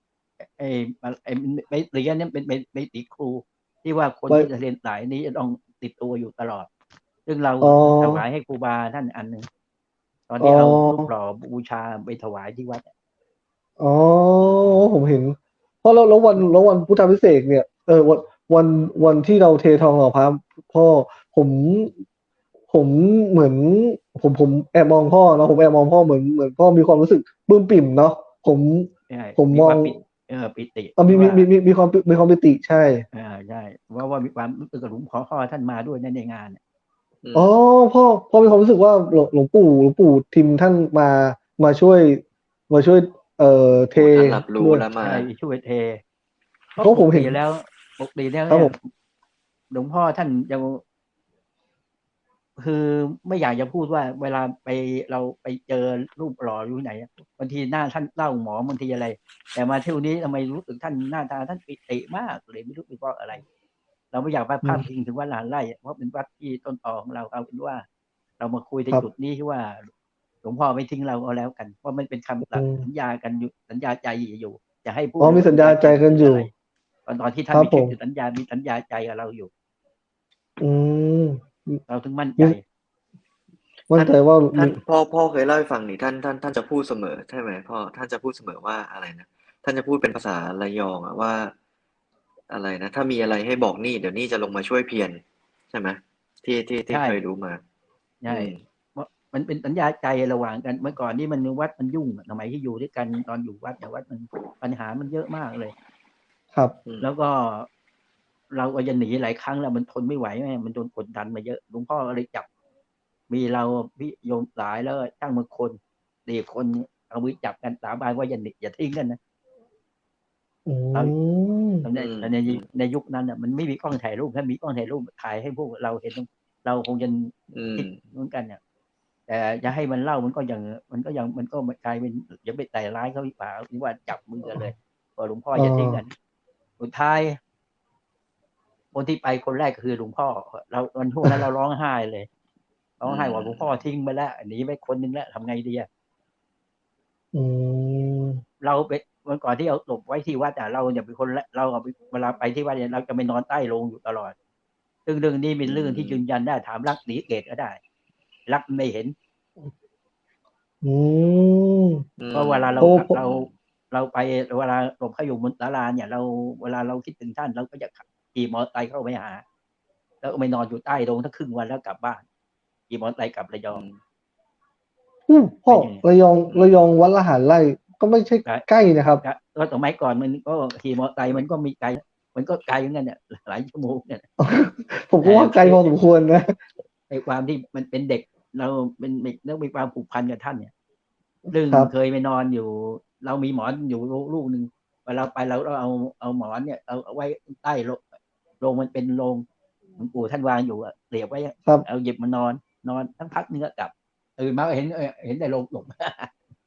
ไอ้ไอ้ใบหลีอันนี้เป็นใบใบหลีครู ที่ว่าคนใบที่จะเรียนสายนี้จะต้องติดตัวอยู่ตลอด ซึ่งเราอ๋อถวายให้ครูบาท่านอันหนึ่งตอนที่เอาอ๋อรูปหล่อบูชาไปถวายที่วัดอ๋อผมเห็น เพราะแล้วแล้ววันแล้ววันพุทธพิเศษกเนี่ยเออวันวันวันที่เราเททองหล่อพระพ่อผมผมเหมือน ผมผมแอบมองพ่อนะผมแอบมองพ่อเหมือนเหมือนพ่อมีความรู้สึกปลื้มปิ่มเนาะผมใช่ผมมองควาปิติเออปิติเอ่อมีมีมีมีมีความมีความปิติใช่อ่าใช่ว่าว่ามีความรู้สึกกับหลวงพ่อพ่อท่านมาด้วยในงานเนี่ย อืมอ๋อพ่อพ่อมีความรู้สึกว่าหลวงหลวงปู่หลวงปู่ทิมท่านมามาช่วย มาช่วย เอ่อเทท่านรับรู้ด้วยแล้วมาใช่ช่วยเทเพราะผมเห็นปกติแล้วปกติแล้วครับเนี่ผยมหลวงพ่อท่านจะคือไม่อยากจะพูดว่า เวลาไปเราไปเจอรูปหล่ออยู่ไหนบางทีหน้าท่านเล่าหมอบางทีอะไร แต่มาเที่ยวนี้ทำไมรู้สึกท่านหน้าตาท่านปิติมากเลยไม่รู้เป็นเพราะอะไร เราไม่อยากไปพาดพิงถึงวัดหลานไร่เพราะเป็นวัดที่ต้นตอของเราเอาเป็นว่า เรามาคุยในครับจุดนี้ที่ว่าหลวงพ่อไม่ทิ้งเราเอาแล้วกันเพราะมันเป็นคำอืมสัญญากันอยู่สัญญาใจอยู่จะให้พูดอ๋อมีสัญญาใจกันอยู่ตอนตอนที่ท่านครับมีชีวิผมตสัญญา มีสัญญาใจกับเราอยู่ อืมเราถึงมั่นใจมั่นใจว่าท่านมีพ่อพ่อเคยเล่าให้ฟังนี่ท่านท่านท่านจะพูดเสมอใช่ไหมพ่อท่านจะพูดเสมอว่าอะไรนะท่านจะพูดเป็นภาษาระยองอะว่า อะไรนะ ถ้ามีอะไรให้บอกนี่เดี๋ยวนี่จะลงมาช่วยเพียรใช่ไหมที่ที่ที่ใช่เคยรู้มาใช่อืมเพราะมันเป็นสัญญาใจระหว่างกันเมื่อก่อนนี่มันวัดมันยุ่งอะสมัยที่อยู่ด้วยกันตอนอยู่วัดแต่วัดมันปัญหามันเยอะมากเลย ครับอืมแล้วก็เราก็จะหนีหลายครั้งแล้วมันทนไม่ไหวแม่มันโดนกดดันมาเยอะหลวงพ่อก็เลยจับ มีเราพี่โยมหลายแล้วตั้งมือคนสี่คนเอามือจับกันสาบานว่าอย่าหนีอย่าทิ้งกันนะอืม ในในในยุคนั้นอะมันไม่มีกล้องถ่ายรูปถ้ามีกล้องถ่ายรูปถ่ายให้พวกเราเห็น เราคงจะอืมคิดเหมือนกันเนี่ยแต่จะให้มันเล่ามันก็ยังมันก็ยังมันก็กลายเป็นอย่าไปใส่ร้ายเขาอีกเปล่าหรือว่าจับมือกันเลยพอหลวงพ่อจะทิ้งกันสุดท้ายคนที่ไปคนแรกก็คือหลวงพ่อ เราวันช่วงนั้นเราร้องไห้เลยร้องไห้ว่าหลวงพ่อทิ้งไปแล้วหนีไปคนนึงแล้วทำไงดีอะอืมเราไป วันก่อนที่เอาหลบไว้ที่วัดอะเราอย่าเป็นคนละเราเอาไปเวลาไปที่วัดเนี่ยเราจะไปนอนใต้โรงอยู่ตลอด ซึ่งเรื่องนี้เป็นเรื่องที่ยืนยันได้ถามรักหนีเกตก็ได้ รักไม่เห็นอืมเพราะเวลาเราโอ้ผมเราเราไปเวลาหลบเขาอยู่บนศาลาเนี่ยเราเวลาเราคิดถึงท่านเราก็จะขับขี่มอเตอร์ไซค์เข้าไปหา แล้วก็ไปนอนอยู่ใต้โรงทั้งครึ่งวันแล้วกลับบ้านขี่มอเตอร์ไซค์กลับระยองอืมพ่อเป็นไงระยองระยองวัดละหารไร่ ก็ไม่ใช่ใช่ใกล้นะครับก็ก็สมัยก่อนมันก็ขี่มอเตอร์ไซค์มันก็มีไกล มันก็ไกลเหมือนกันเนี่ยหลายชั่วโมงเนี่ยผมก็ว่าไกลพอสมควรนะในความที่มันเป็นเด็กเราเป็นเด็กแล้วมีความผูกพันกับท่านเนี่ยเรื่องครับเคยไปนอนอยู่ เรามีหมอนอยู่ลูกหนึ่งเวลาไปเราเอาเอาหมอนเนี่ยเอาเอาไว้ใต้โรงโรงมันเป็นโรงหลวงปู่ท่านวางอยู่อะเสียบไว้ครับเอาหยิบมานอน นอนทั้งพักนึงก็กลับตื่นมาก็เห็นเอ้ยเห็นแต่โรงหลงอ๋อเฮ้ย